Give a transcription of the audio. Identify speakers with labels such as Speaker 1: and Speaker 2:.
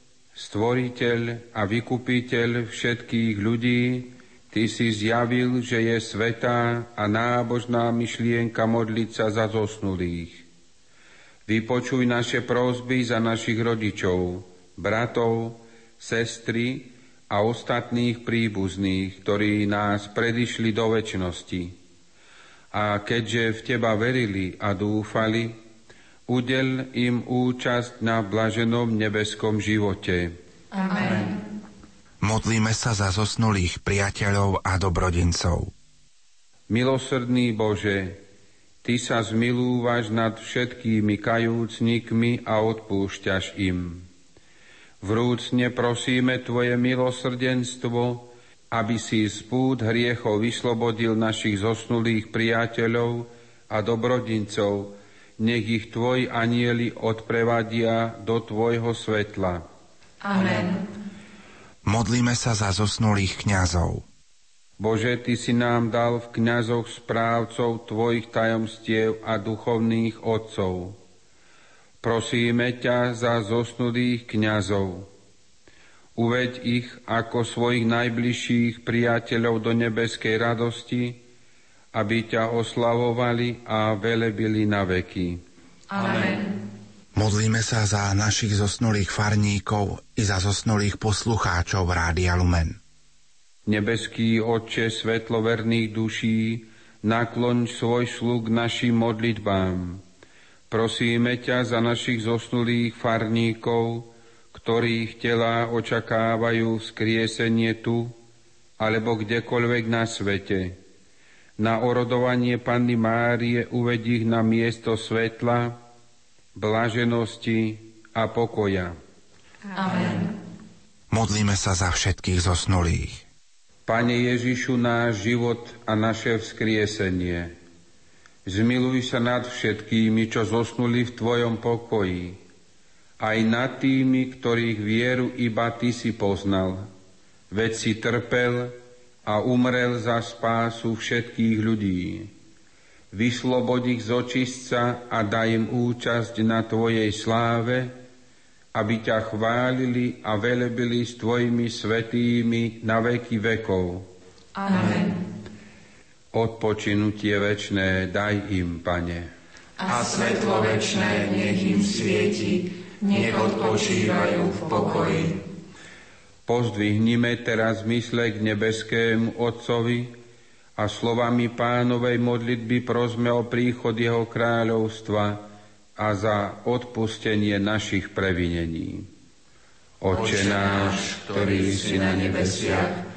Speaker 1: stvoriteľ a vykupiteľ všetkých ľudí, Ty si zjavil, že je svetá a nábožná myšlienka modliť sa za zosnulých. Vypočuj naše prosby za našich rodičov, bratov, sestry a ostatných príbuzných, ktorí nás predišli do väčšnosti. A keďže v Teba verili a dúfali, udel im účasť na blaženom nebeskom živote.
Speaker 2: Modlíme sa za zosnulých priateľov a dobrodincov.
Speaker 1: Milosrdný Bože, Ty sa zmilúvaš nad všetkými kajúcnikmi a odpúšťaš im. Vrúcne prosíme Tvoje milosrdenstvo, aby si z pút hriechov vyslobodil našich zosnulých priateľov a dobrodincov, nech ich Tvoj anieli odprevadia do Tvojho svetla.
Speaker 2: Modlíme sa za zosnulých kňazov.
Speaker 1: Bože, Ty si nám dal v kňazoch správcov Tvojich tajomstiev a duchovných otcov. Prosíme ťa za zosnulých kňazov. Uveď ich ako svojich najbližších priateľov do nebeskej radosti, aby ťa oslavovali a velebili na veky.
Speaker 2: Modlíme sa za našich zosnulých farníkov i za zosnulých poslucháčov Rádia Lumen.
Speaker 1: Nebeský Otče svetloverných duší, nakloň svoj sluk našim modlitbám. Prosíme ťa za našich zosnulých farníkov, ktorých telá očakávajú vzkriesenie tu alebo kdekoľvek na svete. Na orodovanie Panny Márie uved ich na miesto svetla, blaženosti a pokoja.
Speaker 2: Modlíme sa za všetkých zosnulých.
Speaker 1: Pane Ježišu, náš život a naše vzkriesenie, zmiluj sa nad všetkými, čo zosnuli v Tvojom pokoji, aj nad tými, ktorých vieru iba Ty si poznal, veď si trpel a umrel za spásu všetkých ľudí. Vyslobod ich z očistca a daj im účasť na Tvojej sláve, aby ťa chválili a velebili s tvojimi svetými na veky vekov.
Speaker 3: Amen.
Speaker 1: Odpočinutie večné daj im, Pane.
Speaker 3: A svetlo večné nech im svieti, nech odpočívajú v pokoji.
Speaker 1: Pozdvihnime teraz mysle k nebeskému Otcovi a slovami pánovej modlitby prosme o príchod Jeho kráľovstva, a za odpustenie našich previnení.
Speaker 3: Oče náš, ktorý si na nebesiach,